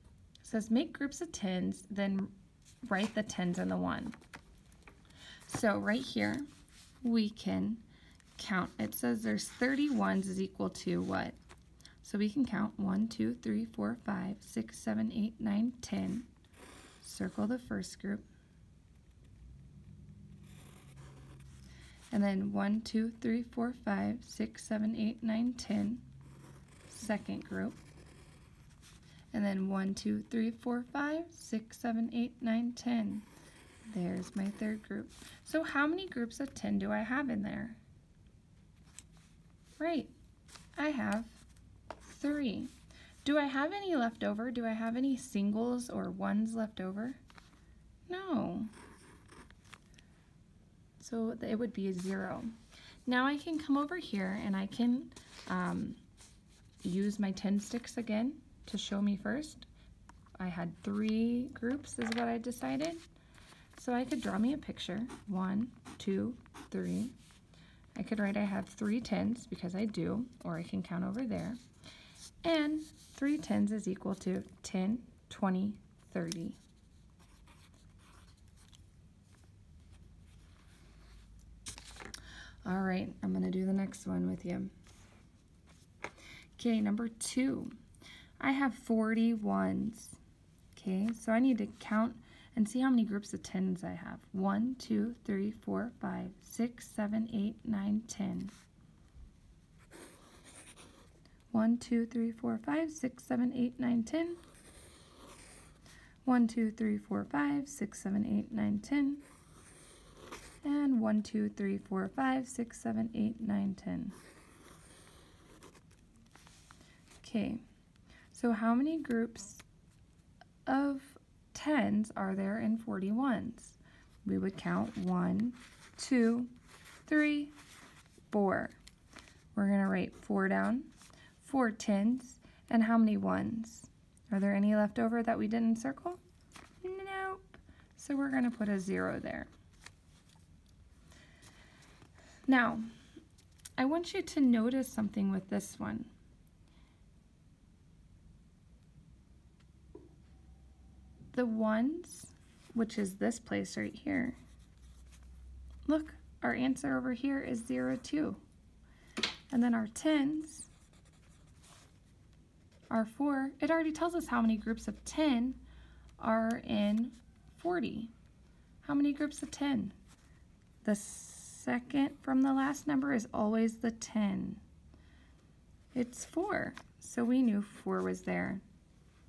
It says make groups of tens, then write the tens and the one. So right here, we can count. It says there's 30 ones is equal to what? So we can count 1, 2, 3, 4, 5, 6, 7, 8, 9, 10. Circle the first group. And then 1, 2, 3, 4, 5, 6, 7, 8, 9, 10. Second group. And then 1, 2, 3, 4, 5, 6, 7, 8, 9, 10. There's my third group. So how many groups of 10 do I have in there? Right, I have three. Do I have any left over? Do I have any singles or ones left over? No. So it would be a zero. Now I can come over here and I can um, use my 10 sticks again to show me first. I had three groups is what I decided. So I could draw me a picture. One, two, three. I could write I have three tens because I do, or I can count over there. And three tens is equal to 10, 20, 30. All right, I'm to do the next one with you. Okay, number two. I have 40 ones. Okay, so I need to count and see how many groups of tens I have. 1, 2, 3, 4, 5, 6, 7, 8, 9, 10. 1, 2, 3, 4, 5, 6, 7, 8, 9, 10. 1, 2, 3, 4, 5, 6, 7, 8, 9, 10. And 1, 2, 3, 4, 5, 6, 7, 8, 9, 10. Okay, so how many groups of tens are there in 41s? We would count one, two, three, four. We're going to write four down, four tens, and how many ones? Are there any left over that we didn't circle? Nope. So we're going to put a zero there. Now, I want you to notice something with this one. The ones, which is this place right here, look, our answer over here is 0, 2. And then our tens are 4. It already tells us how many groups of 10 are in 40. How many groups of 10? The second from the last number is always the 10. It's 4, so we knew 4 was there.